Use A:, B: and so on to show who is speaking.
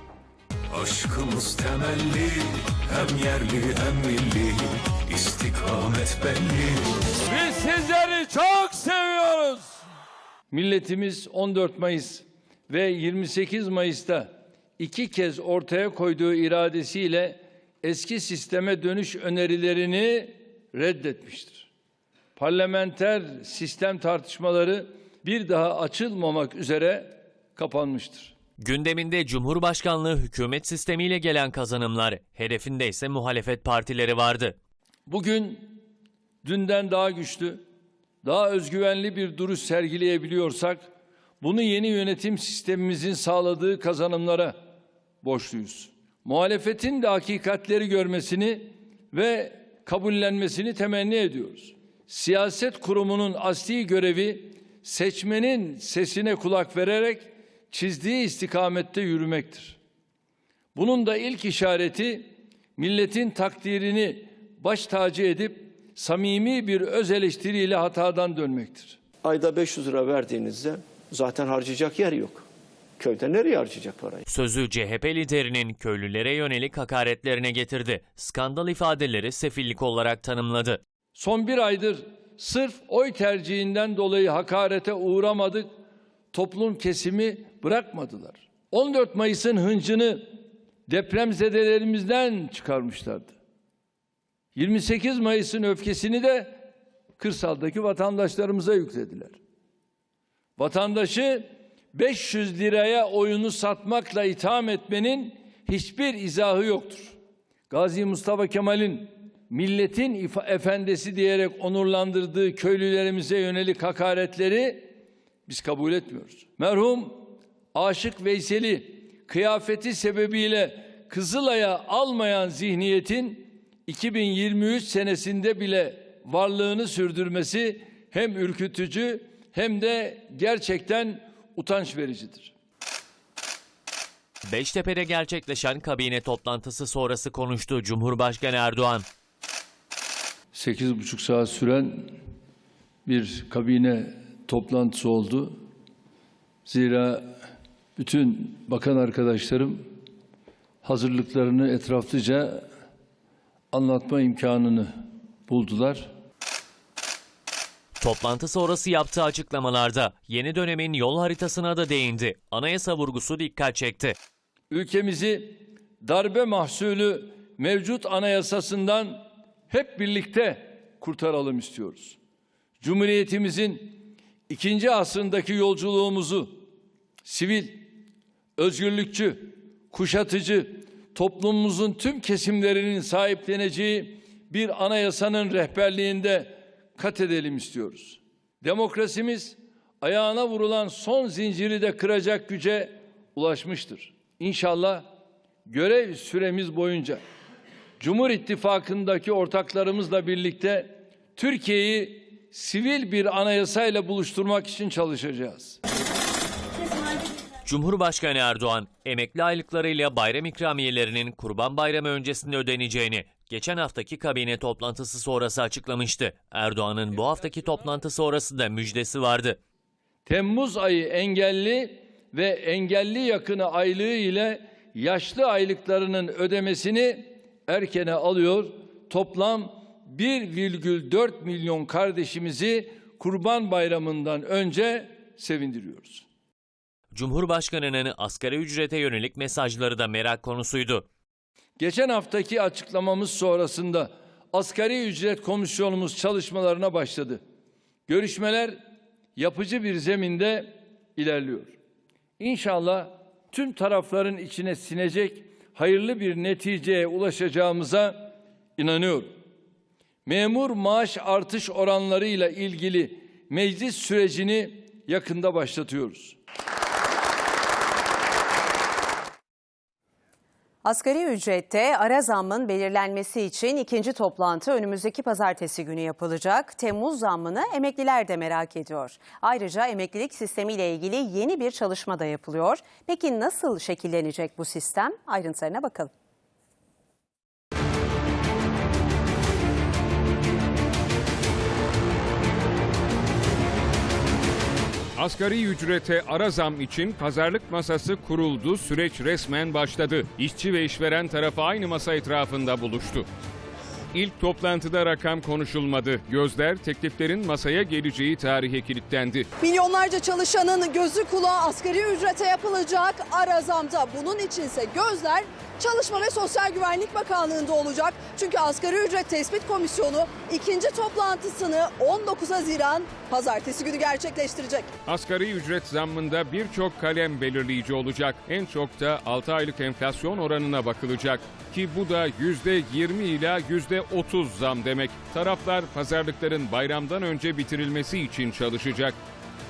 A: Aşkımız temelli hem yerli hem milli istikamet belli
B: Biz sizleri çok seviyoruz. Milletimiz 14 Mayıs ve 28 Mayıs'ta iki kez ortaya koyduğu iradesiyle eski sisteme dönüş önerilerini reddetmiştir. Parlamenter sistem tartışmaları bir daha açılmamak üzere kapanmıştır.
C: Gündeminde Cumhurbaşkanlığı hükümet sistemiyle gelen kazanımlar, hedefinde ise muhalefet partileri vardı.
B: Bugün dünden daha güçlü, daha özgüvenli bir duruş sergileyebiliyorsak bunu yeni yönetim sistemimizin sağladığı kazanımlara borçluyuz. Muhalefetin de hakikatleri görmesini ve kabullenmesini temenni ediyoruz. Siyaset kurumunun asli görevi seçmenin sesine kulak vererek çizdiği istikamette yürümektir. Bunun da ilk işareti milletin takdirini baş tacı edip samimi bir öz eleştiriyle hatadan dönmektir.
D: Ayda 500 lira verdiğinizde zaten harcayacak yer yok. Köyde nereye harcayacak parayı?
C: Sözü CHP liderinin köylülere yönelik hakaretlerine getirdi. Skandal ifadeleri sefillik olarak tanımladı.
B: Son bir aydır sırf oy tercihinden dolayı hakarete uğramadık, toplum kesimi bırakmadılar. 14 Mayıs'ın hıncını depremzedelerimizden çıkarmışlardı. 28 Mayıs'ın öfkesini de kırsaldaki vatandaşlarımıza yüklediler. Vatandaşı 500 liraya oyunu satmakla itham etmenin hiçbir izahı yoktur. Gazi Mustafa Kemal'in milletin efendisi diyerek onurlandırdığı köylülerimize yönelik hakaretleri biz kabul etmiyoruz. Merhum Aşık Veysel'i kıyafeti sebebiyle Kızılay'a almayan zihniyetin 2023 senesinde bile varlığını sürdürmesi hem ürkütücü hem de gerçekten utanç vericidir.
C: Beştepe'de gerçekleşen kabine toplantısı sonrası konuştu Cumhurbaşkanı Erdoğan.
B: 8,5 saat süren bir kabine toplantısı oldu. Zira bütün bakan arkadaşlarım hazırlıklarını etraflıca anlatma imkanını buldular.
C: Toplantı sonrası yaptığı açıklamalarda yeni dönemin yol haritasına da değindi. Anayasa vurgusu dikkat çekti.
B: Ülkemizi darbe mahsulü mevcut anayasasından hep birlikte kurtaralım istiyoruz. Cumhuriyetimizin ikinci asrındaki yolculuğumuzu sivil, özgürlükçü, kuşatıcı, toplumumuzun tüm kesimlerinin sahipleneceği bir anayasanın rehberliğinde kat edelim istiyoruz. Demokrasimiz ayağına vurulan son zinciri de kıracak güce ulaşmıştır. İnşallah görev süremiz boyunca Cumhur İttifakı'ndaki ortaklarımızla birlikte Türkiye'yi sivil bir anayasayla buluşturmak için çalışacağız.
C: Cumhurbaşkanı Erdoğan, emekli aylıklarıyla bayram ikramiyelerinin Kurban Bayramı öncesinde ödeneceğini geçen haftaki kabine toplantısı sonrası açıklamıştı. Erdoğan'ın bu haftaki toplantı sonrası da müjdesi vardı.
B: Temmuz ayı engelli ve engelli yakını aylığı ile yaşlı aylıklarının ödemesini erkene alıyor. Toplam 1,4 milyon kardeşimizi Kurban Bayramı'ndan önce sevindiriyoruz.
C: Cumhurbaşkanının asgari ücrete yönelik mesajları da merak konusuydu.
B: Geçen haftaki açıklamamız sonrasında asgari ücret komisyonumuz çalışmalarına başladı. Görüşmeler yapıcı bir zeminde ilerliyor. İnşallah tüm tarafların içine sinecek hayırlı bir neticeye ulaşacağımıza inanıyorum. Memur maaş artış oranlarıyla ilgili meclis sürecini yakında başlatıyoruz.
E: Asgari ücrette ara zammın belirlenmesi için ikinci toplantı önümüzdeki pazartesi günü yapılacak. Temmuz zammını emekliler de merak ediyor. Ayrıca emeklilik sistemiyle ilgili yeni bir çalışma da yapılıyor. Peki nasıl şekillenecek bu sistem? Ayrıntılarına bakalım.
F: Asgari ücrete ara zam için pazarlık masası kuruldu, süreç resmen başladı. İşçi ve işveren tarafı aynı masa etrafında buluştu. İlk toplantıda rakam konuşulmadı. Gözler tekliflerin masaya geleceği tarihe kilitlendi.
G: Milyonlarca çalışanın gözü kulağı asgari ücrete yapılacak ara zamda. Bunun içinse gözler Çalışma ve Sosyal Güvenlik Bakanlığı'nda olacak. Çünkü asgari ücret tespit komisyonu ikinci toplantısını 19 Haziran pazartesi günü gerçekleştirecek.
F: Asgari ücret zammında birçok kalem belirleyici olacak. En çok da 6 aylık enflasyon oranına bakılacak. Ki bu da %20 ila %30 zam demek. Taraflar pazarlıkların bayramdan önce bitirilmesi için çalışacak.